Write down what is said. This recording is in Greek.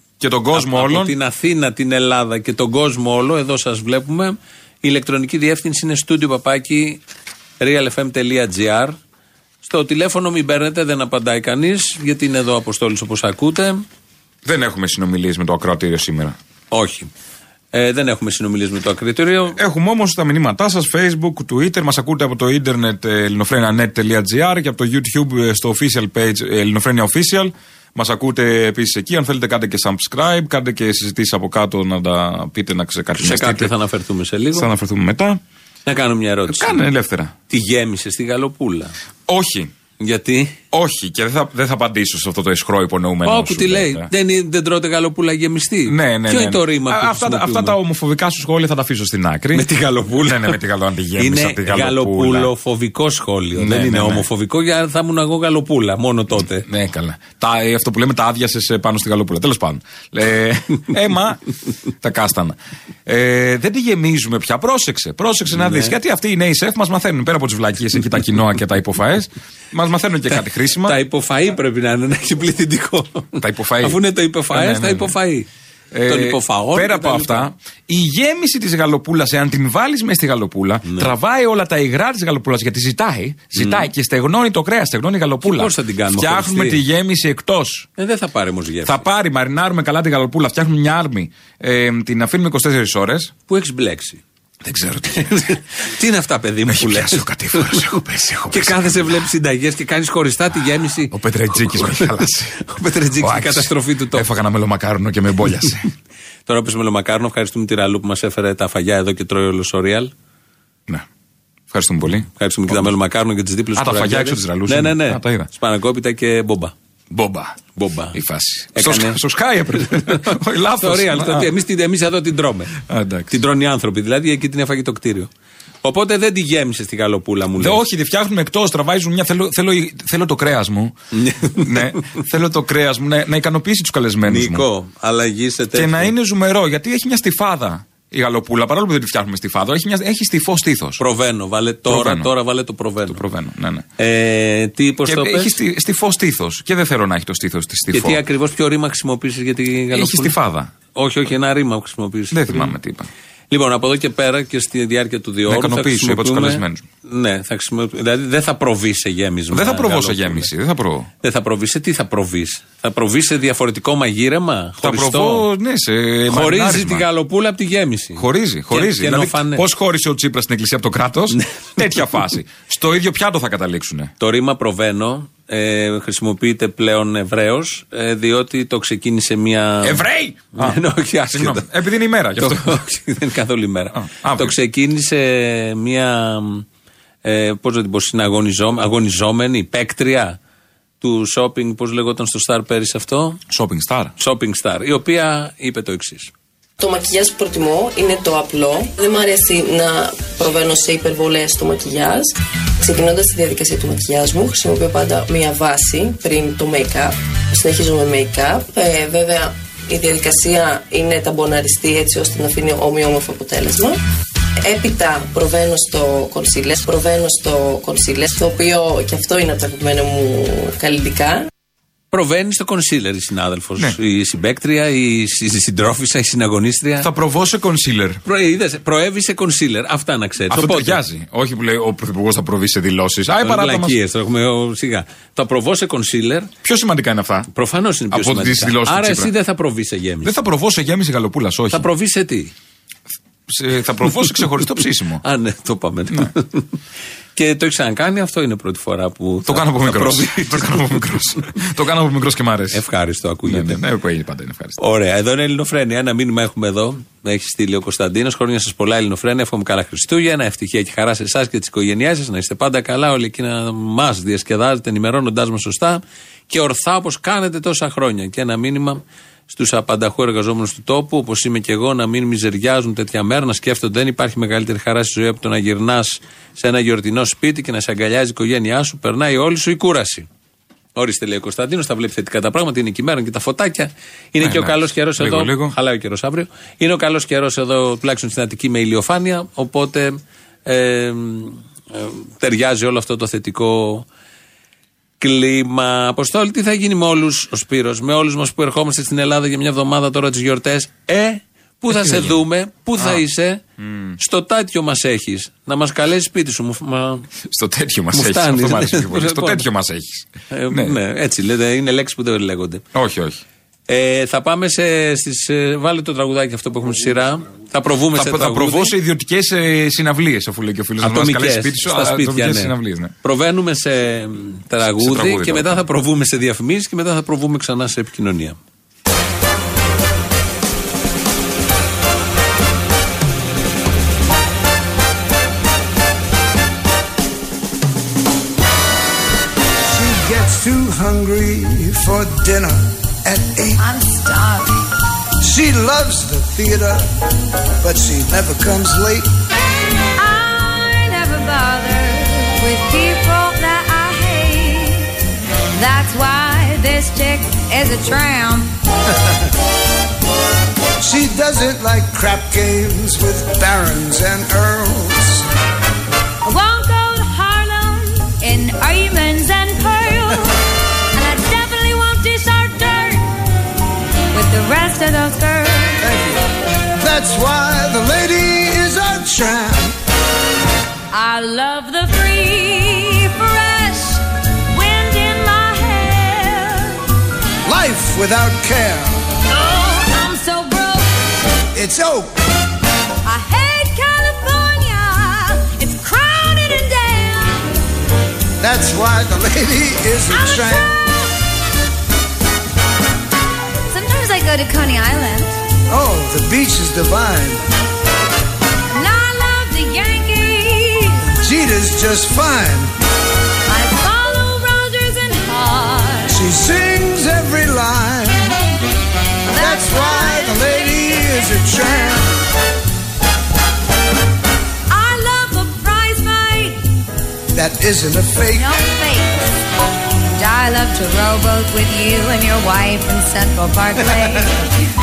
Και τον κόσμο από όλων. την Αθήνα, την Ελλάδα και τον κόσμο όλο, εδώ σα βλέπουμε. Η ηλεκτρονική διεύθυνση είναι στούντιο παπάκι realfm.gr. Στο τηλέφωνο μην παίρνετε, δεν απαντάει κανεί, γιατί είναι εδώ αποστόλη όπω ακούτε. Δεν έχουμε συνομιλίε με το ακροατήριο σήμερα. Όχι. Ε, δεν έχουμε συνομιλίε με το ακριτήριο. Έχουμε όμω τα μηνύματά σα, Facebook, Twitter. Μα ακούτε από το ίντερνετ ε, ελληνοφρένια.net.gr και από το YouTube ε, στο official page ε, Ελληνοφρένια Official. Μα ακούτε επίση εκεί. Αν θέλετε, κάντε και subscribe, κάντε και συζητήσει από κάτω να τα πείτε να Σε ξεκαθαριστείτε. κάποια θα αναφερθούμε σε λίγο. Θα αναφερθούμε μετά. Να κάνω μια ερώτηση. Κάνε ελεύθερα. Τη γέμισε στη γαλοπούλα. Όχι. Γιατί. Όχι, και δεν θα, δεν θα απαντήσω σε αυτό το ισχρό υπονοούμενο. Όπου σου, τι λέει. βέβαια. Δεν, είναι- δεν τρώτε γαλοπούλα γεμιστή. Ναι, ναι, ναι. Ποιο είναι το Α, ρήμα που αυτά, τα- αυτά τα ομοφοβικά σου σχόλια θα τα αφήσω στην άκρη. Με τη γαλοπούλα. Ναι, ναι, με τη γαλοπούλα. Αν τη γέμισα Είναι από τη γαλοπούλα. γαλοπούλοφοβικό σχόλιο. Ναι, δεν ναι, είναι ναι. ομοφοβικό, γιατί θα ήμουν εγώ γαλοπούλα μόνο τότε. Ναι, καλά. Τα, ε, αυτό που λέμε τα άδειασε πάνω στην καλοπούλα. Τέλο πάντων. Ε, έμα τα κάστανα. Ε, δεν τη γεμίζουμε πια. Πρόσεξε, πρόσεξε να Ναι. δει. Γιατί αυτοί οι νέοι σεφ μα μαθαίνουν πέρα από τι βλακίε εκεί τα κοινόα και τα υποφαέ. Μα μαθαίνουν και κάτι χρήσιμα. Τα υποφαΐ πρέπει να είναι, να έχει πληθυντικό. Τα υποφαΐ. Αφού είναι το υποφαέ, Ναι, ναι, ναι, τα ναι. υποφαΐ. Ε, Τον υποφαών. πέρα κτλ. από αυτά, η γέμιση τη γαλοπούλα, εάν την βάλει μέσα στη γαλοπούλα, Ναι. τραβάει όλα τα υγρά τη γαλοπούλα γιατί ζητάει. Ζητάει και στεγνώνει το κρέα, στεγνώνει η γαλοπούλα. Και πώς θα την κάνουμε Φτιάχνουμε χωριστή? τη γέμιση εκτό. Ε, δεν θα πάρει όμω γεύση. Θα πάρει, μαρινάρουμε καλά τη γαλοπούλα, φτιάχνουμε μια άρμη, ε, την αφήνουμε 24 ώρε. Που έχει μπλέξει. Δεν ξέρω τι. Τι είναι αυτά, παιδί μου, Έχει που λε. πιάσει ο κατήφορος, έχω πέσει, έχω Και πέσει. κάθεσαι, βλέπει συνταγέ και κάνει χωριστά τη γέμιση. Ο Πετρετζίκη με έχει χαλάσει. Ο Πετρετζίκης, Ο η Άκης. καταστροφή του τόπου. Έφαγα ένα μελομακάρονο και με εμπόλιασε. Τώρα που με μακάρνο, ευχαριστούμε τη Ραλού που μα έφερε τα φαγιά εδώ και τρώει όλο ο Ριάλ. ναι. Ευχαριστούμε πολύ. Ευχαριστούμε και τα μελομακάρνο και τι δίπλε Α, τα φαγιά έξω της Ραλούς Ναι, ναι, είναι. ναι. Α, τα είδα. Σπανακόπιτα και μπόμπα. Μπόμπα. Μπόμπα. Η φάση. Έκανε- Στο, στο Sky έπρεπε. Όχι, λάθο. Στο Real. στο τι- εμείς την- Εμείς εδώ την τρώμε. Α, εντάξει. Την τρώνε οι άνθρωποι. Δηλαδή εκεί την έφαγε το κτίριο. Οπότε δεν τη γέμισε στη γαλοπούλα μου. Δε, λες. όχι, τη φτιάχνουμε εκτό, τραβάζουν μια. Θέλω, θέλω, θέλω το κρέα μου. ναι, θέλω το κρέα μου ναι, να, να ικανοποιήσει του καλεσμένου μου. Νίκο, αλλαγή σε Και τέτοιο. να είναι ζουμερό, γιατί έχει μια στιφάδα η γαλοπούλα. Παρόλο που δεν τη φτιάχνουμε στιφάδα, έχει, μια, έχει στιφό στήθο. Προβαίνω, βάλε τώρα, Προβαίνω. τώρα βάλε το προβαίνω. Προβαίνω, ναι, ναι. Ε, τι, πώς Και το έχει πες? στι, στιφό στήθο. Και δεν θέλω να έχει το στήθο τη Και στιφό. τι ακριβώ, ποιο ρήμα χρησιμοποίησε για την γαλοπούλα. Έχει στιφάδα. Όχι, όχι, ένα ρήμα που χρησιμοποίησε. Δεν θυμάμαι τι είπα. Λοιπόν, από εδώ και πέρα και στη διάρκεια του διόρου. Να ικανοποιήσω, θα είπα τους χρησιμοποιούμε- καλεσμένους. Ναι, θα χρησιμοποιήσουμε. Δηλαδή δεν θα προβεί σε γέμισμα. Δεν θα προβώ σε γαλοπούλα. γέμιση. Δεν θα προβώ. Δεν θα προβεί. Σε τι θα προβεί. Θα προβεί σε διαφορετικό μαγείρεμα. Θα χωριστό? προβώ, ναι, σε. Χωρίζει μαρινάρισμα. την γαλοπούλα από τη γέμιση. Χωρίζει, χωρίζει. Δηλαδή, Και, Ναι. και νοφανέ. Πώ χώρισε ο Τσίπρα στην εκκλησία από το κράτο, τέτοια φάση. Στο ίδιο πιάτο θα καταλήξουν. Το ρήμα προβαίνω ε, χρησιμοποιείται πλέον ευρέω, ε, διότι το ξεκίνησε μια. Εβραίοι! Α, Ναι, όχι, άσχετα. Συγγνώμη. Επειδή είναι ημέρα γι' Το- αυτό. όχι, δεν είναι καθόλου ημέρα. αύριο. το ξεκίνησε μια. Ε, Πώ να την πω, συναγωνιζό- αγωνιζόμενη, παίκτρια του shopping, πώ λεγόταν στο Star πέρυσι αυτό. Shopping Star. Shopping Star, η οποία είπε το εξή. Το μακιγιάζ που προτιμώ είναι το απλό. Δεν μου αρέσει να προβαίνω σε υπερβολέ στο μακιγιάζ. Ξεκινώντα τη διαδικασία του μακιγιάζ μου, χρησιμοποιώ πάντα μία βάση πριν το make-up. Συνεχίζω με make-up. Ε, βέβαια, η διαδικασία είναι ταμποναριστή έτσι ώστε να αφήνει ομοιόμορφο αποτέλεσμα. Έπειτα προβαίνω στο κονσίλε. Προβαίνω στο κονσίλε, το οποίο και αυτό είναι από τα αγαπημένα μου καλλιτικά. Προβαίνει στο κονσίλερ η συνάδελφο, Ναι. η συμπέκτρια, η, συ- η συντρόφισσα, η συναγωνίστρια. Θα προβώ σε κονσίλερ. Προ, είδες, προέβη σε κονσίλερ. Αυτά να ξέρει. Ε, Αυτό ταιριάζει. Όχι που λέει ο Πρωθυπουργό θα προβεί σε δηλώσει. Α, παράδειγμα. το έχουμε ο, σιγά. Τα προβώ σε κονσίλερ. Πιο σημαντικά είναι αυτά. Προφανώ είναι πιο Από τις σημαντικά. δηλώσεις του Άρα Τσίπρα. εσύ δεν θα προβεί σε γέμιση. Δεν θα προβώ σε γέμιση γαλοπούλα, όχι. Θα προβεί σε τι. σε- θα προβώ σε ξεχωριστό ψήσιμο. Α, ναι, το πάμε. και το έχει ξανακάνει, αυτό είναι η πρώτη φορά που. Το θα- κάνω από θα μικρό. προβεί. Το κάνω από μικρό. Το κάνω από μικρό και μ' άρεσε. Ευχάριστο, Ναι, ακούγεται. ναι, ναι, ναι, πάντα είναι ευχάριστο. Ωραία, εδώ είναι Ελληνοφρένια. Ένα μήνυμα έχουμε εδώ. Έχει στείλει ο Κωνσταντίνο. Χρόνια σα πολλά, Ελληνοφρένια. Εύχομαι καλά Χριστούγεννα. Ευτυχία και χαρά σε εσά και τι οικογένειέ σα. Να είστε πάντα καλά. Όλοι εκεί να μα διασκεδάζετε, ενημερώνοντά μα σωστά και ορθά όπω κάνετε τόσα χρόνια. Και ένα μήνυμα στου απανταχού εργαζόμενου του τόπου, όπω είμαι και εγώ, να μην μιζεριάζουν τέτοια μέρα, να σκέφτονται δεν υπάρχει μεγαλύτερη χαρά στη ζωή από το να γυρνά σε ένα γιορτινό σπίτι και να σε αγκαλιάζει η οικογένειά σου. Περνάει όλη σου η κούραση. Ορίστε, λέει ο Κωνσταντίνο, τα βλέπει θετικά τα πράγματα. Είναι και η μέρα, είναι και τα φωτάκια. Είναι Ναι, και ο εντάξει. καλό καιρό Λίγο, εδώ. λίγο. Χαλάει ο καιρό αύριο. Είναι ο καλό καιρό εδώ, τουλάχιστον στην Αττική, με ηλιοφάνεια. Οπότε ε, ε, ταιριάζει όλο αυτό το θετικό κλίμα. Αποστόλη, τι θα γίνει με όλου, ο Σπύρος, με όλου μα που ερχόμαστε στην Ελλάδα για μια εβδομάδα τώρα τι γιορτέ. Ε, πού θα σε δούμε, πού θα είσαι. Στο τάτιο μα έχει. Να μα καλέσει σπίτι σου. Μου, φ- μα, Στο τέτοιο μα Μου έχει. φτάνει. Αυτό μ' άρεσε πιο πολύ. Στο Λοιπόν. τέτοιο μα έχει. ε, ναι. έτσι λέτε. Είναι λέξει που δεν λέγονται. Όχι, όχι. Ε, θα πάμε σε, στις, ε, βάλε το τραγουδάκι αυτό που έχουμε στη σειρά. Θα προβούμε Θα, σε θα τραγούδι. προβώ σε ιδιωτικέ συναυλίε, αφού λέει και ο φίλο μα. Ατομικές, Καλέ σπίτι σου, στα αλλά σπίτια, ατομικές ναι. συναυλίες, ναι. Προβαίνουμε σε μ, τραγούδι, τραγούδι και μετά τώρα. θα προβούμε σε διαφημίσεις και μετά θα προβούμε ξανά σε επικοινωνία. She gets too hungry for dinner at eight. I'm starving. She loves the theater, but she never comes late. I never bother with people that I hate. That's why this chick is a tramp. She doesn't like crap games with barons and earls. I won't go to Harlem in diamonds and pearls. and I definitely won't dish our dirt with the rest of those girls. Thank you. That's why the lady is a tramp. I love the free, fresh wind in my hair. Life without care, Oh, I'm so broke. it's oak. I hate California. It's crowded and damn. That's why the lady is a I'm a tramp. tramp. Sometimes I go to Coney Island. Oh, the beach is divine. And I love the Yankees. Jeter's just fine. I follow Rogers and Hart. She sings every line. That's why the lady is a tramp. I love a prize fight. That isn't a fake. No face. And I love to rowboat with you and your wife in Central Parkway.